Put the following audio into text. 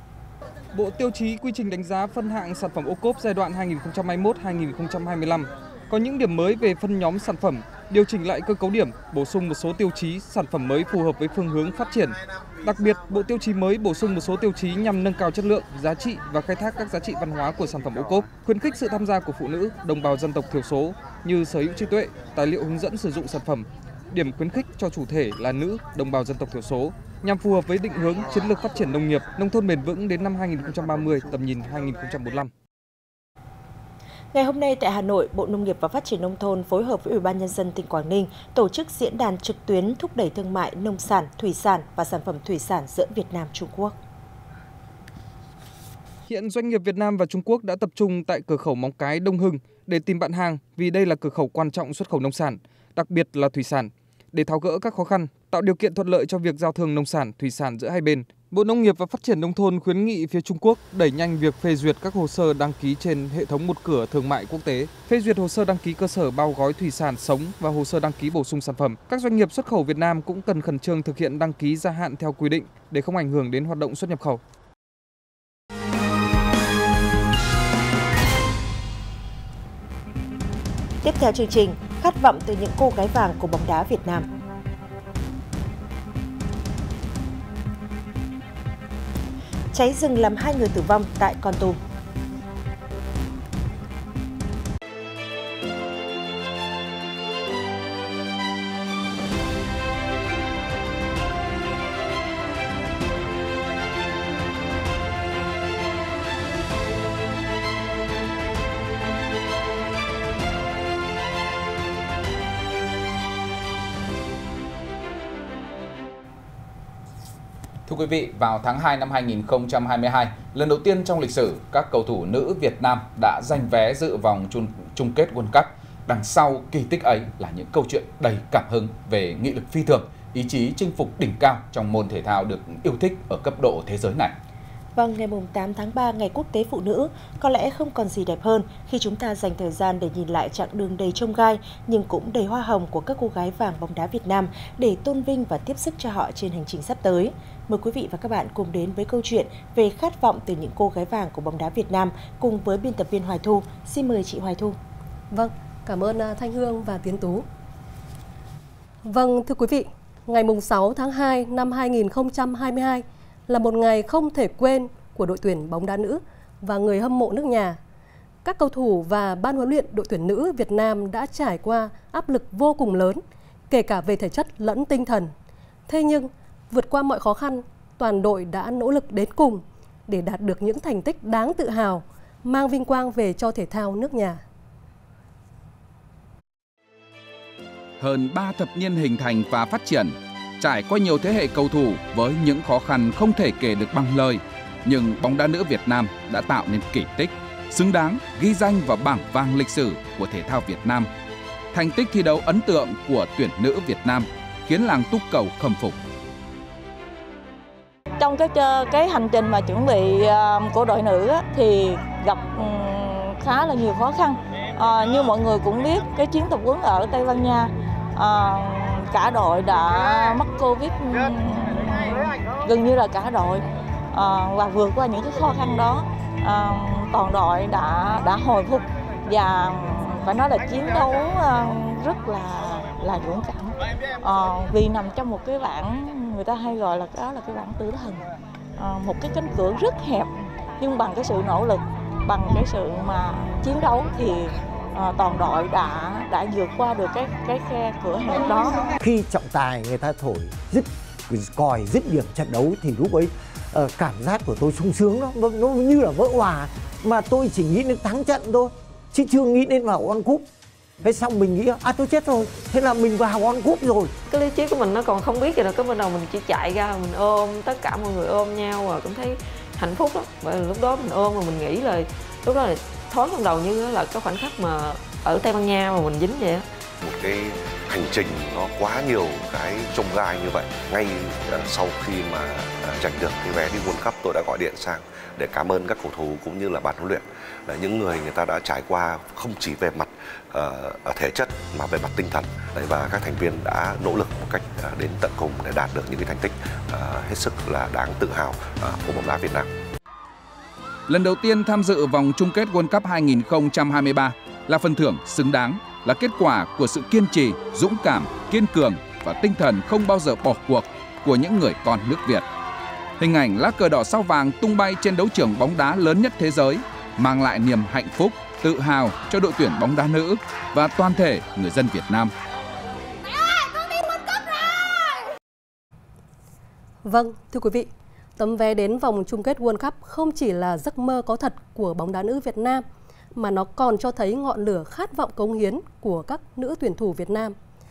Bộ Tiêu chí quy trình đánh giá phân hạng sản phẩm ô cốp giai đoạn 2021-2025 có những điểm mới về phân nhóm sản phẩm, điều chỉnh lại cơ cấu điểm, bổ sung một số tiêu chí sản phẩm mới phù hợp với phương hướng phát triển. Đặc biệt, bộ tiêu chí mới bổ sung một số tiêu chí nhằm nâng cao chất lượng, giá trị và khai thác các giá trị văn hóa của sản phẩm ô cốp, khuyến khích sự tham gia của phụ nữ, đồng bào dân tộc thiểu số như sở hữu trí tuệ, tài liệu hướng dẫn sử dụng sản phẩm, điểm khuyến khích cho chủ thể là nữ, đồng bào dân tộc thiểu số nhằm phù hợp với định hướng chiến lược phát triển nông nghiệp, nông thôn bền vững đến năm 2030, tầm nhìn 2045. Ngày hôm nay tại Hà Nội, Bộ Nông nghiệp và Phát triển Nông thôn phối hợp với Ủy ban Nhân dân tỉnh Quảng Ninh tổ chức diễn đàn trực tuyến thúc đẩy thương mại nông sản, thủy sản và sản phẩm thủy sản giữa Việt Nam Trung Quốc. Hiện doanh nghiệp Việt Nam và Trung Quốc đã tập trung tại cửa khẩu Móng Cái Đông Hưng để tìm bạn hàng vì đây là cửa khẩu quan trọng xuất khẩu nông sản, đặc biệt là thủy sản. Để tháo gỡ các khó khăn, tạo điều kiện thuận lợi cho việc giao thương nông sản, thủy sản giữa hai bên, Bộ Nông nghiệp và Phát triển Nông thôn khuyến nghị phía Trung Quốc đẩy nhanh việc phê duyệt các hồ sơ đăng ký trên hệ thống một cửa thương mại quốc tế, phê duyệt hồ sơ đăng ký cơ sở bao gói thủy sản sống và hồ sơ đăng ký bổ sung sản phẩm. Các doanh nghiệp xuất khẩu Việt Nam cũng cần khẩn trương thực hiện đăng ký gia hạn theo quy định để không ảnh hưởng đến hoạt động xuất nhập khẩu. Tiếp theo chương trình, khát vọng từ những cô gái vàng của bóng đá Việt Nam. Cháy rừng làm hai người tử vong tại Con Tum. Quý vị, vào tháng 2 năm 2022, lần đầu tiên trong lịch sử, các cầu thủ nữ Việt Nam đã giành vé dự vòng chung, chung kết World Cup. Đằng sau kỳ tích ấy là những câu chuyện đầy cảm hứng về nghị lực phi thường, ý chí chinh phục đỉnh cao trong môn thể thao được yêu thích ở cấp độ thế giới này. Vâng, ngày 8 tháng 3, Ngày Quốc tế Phụ nữ, có lẽ không còn gì đẹp hơn khi chúng ta dành thời gian để nhìn lại chặng đường đầy trông gai nhưng cũng đầy hoa hồng của các cô gái vàng bóng đá Việt Nam để tôn vinh và tiếp sức cho họ trên hành trình sắp tới. Mời quý vị và các bạn cùng đến với câu chuyện về khát vọng từ những cô gái vàng của bóng đá Việt Nam cùng với biên tập viên Hoài Thu. Xin mời chị Hoài Thu. Vâng, cảm ơn à, Thanh Hương và Tiến Tú. Vâng, thưa quý vị, ngày 6 tháng 2 năm 2022, là một ngày không thể quên của đội tuyển bóng đá nữ và người hâm mộ nước nhà. Các cầu thủ và ban huấn luyện đội tuyển nữ Việt Nam đã trải qua áp lực vô cùng lớn, kể cả về thể chất lẫn tinh thần. Thế nhưng, vượt qua mọi khó khăn, toàn đội đã nỗ lực đến cùng để đạt được những thành tích đáng tự hào, mang vinh quang về cho thể thao nước nhà. Hơn 3 thập niên hình thành và phát triển, trải qua nhiều thế hệ cầu thủ với những khó khăn không thể kể được bằng lời, nhưng bóng đá nữ Việt Nam đã tạo nên kỳ tích, xứng đáng ghi danh vào bảng vàng lịch sử của thể thao Việt Nam. Thành tích thi đấu ấn tượng của tuyển nữ Việt Nam khiến làng túc cầu khâm phục. Trong cái cái hành trình mà chuẩn bị ờ, của đội nữ thì gặp ừ, khá là nhiều khó khăn. À, như mọi người cũng biết cái chuyến tập huấn ở Tây Ban Nha à, cả đội đã mắc covid. Gần như là cả đội. À, và vượt qua những cái khó khăn đó. À, toàn đội đã đã hồi phục. Và phải nói là chiến đấu à, rất là là dũng cảm. À, vì nằm trong một cái bảng người ta hay gọi là đó là cái bảng tử thần. À, một cái cánh cửa rất hẹp nhưng bằng cái sự nỗ lực bằng cái sự mà chiến đấu thì à, toàn đội đã đã vượt qua được cái cái khe cửa hẹp đó. Khi trọng tài người ta thổi dứt còi dứt điểm trận đấu thì lúc ấy uh, cảm giác của tôi sung sướng nó, nó như là vỡ hòa mà tôi chỉ nghĩ đến thắng trận thôi chứ chưa nghĩ đến vào World Cup. Thế xong mình nghĩ à tôi chết rồi thế là mình vào World Cup rồi. Cái lý trí của mình nó còn không biết gì đâu cái bắt đầu mình chỉ chạy ra mình ôm tất cả mọi người ôm nhau và cũng thấy hạnh phúc lắm. Và lúc đó mình ôm mà mình nghĩ là lúc đó là thoáng trong đầu như là cái khoảnh khắc mà ở Tây Ban Nha mà mình dính vậy á. Một cái hành trình nó quá nhiều cái trông gai như vậy. Ngay sau khi mà à, giành được cái vé đi World Cup tôi đã gọi điện sang để cảm ơn các cầu thủ cũng như là ban huấn luyện. Là những người người ta đã trải qua không chỉ về mặt uh, thể chất mà về mặt tinh thần. Đấy, và các thành viên đã nỗ lực một cách à, đến tận cùng để đạt được những cái thành tích uh, hết sức là đáng tự hào uh, của bóng đá Việt Nam. Lần đầu tiên tham dự vòng chung kết World Cup 2023 là phần thưởng xứng đáng, là kết quả của sự kiên trì, dũng cảm, kiên cường và tinh thần không bao giờ bỏ cuộc của những người con nước Việt. Hình ảnh lá cờ đỏ sao vàng tung bay trên đấu trường bóng đá lớn nhất thế giới mang lại niềm hạnh phúc, tự hào cho đội tuyển bóng đá nữ và toàn thể người dân Việt Nam. Dạ, vâng, thưa quý vị, tấm vé đến vòng chung kết World Cup không chỉ là giấc mơ có thật của bóng đá nữ Việt Nam – mà nó còn cho thấy ngọn lửa khát vọng cống hiến của các nữ tuyển thủ Việt Nam.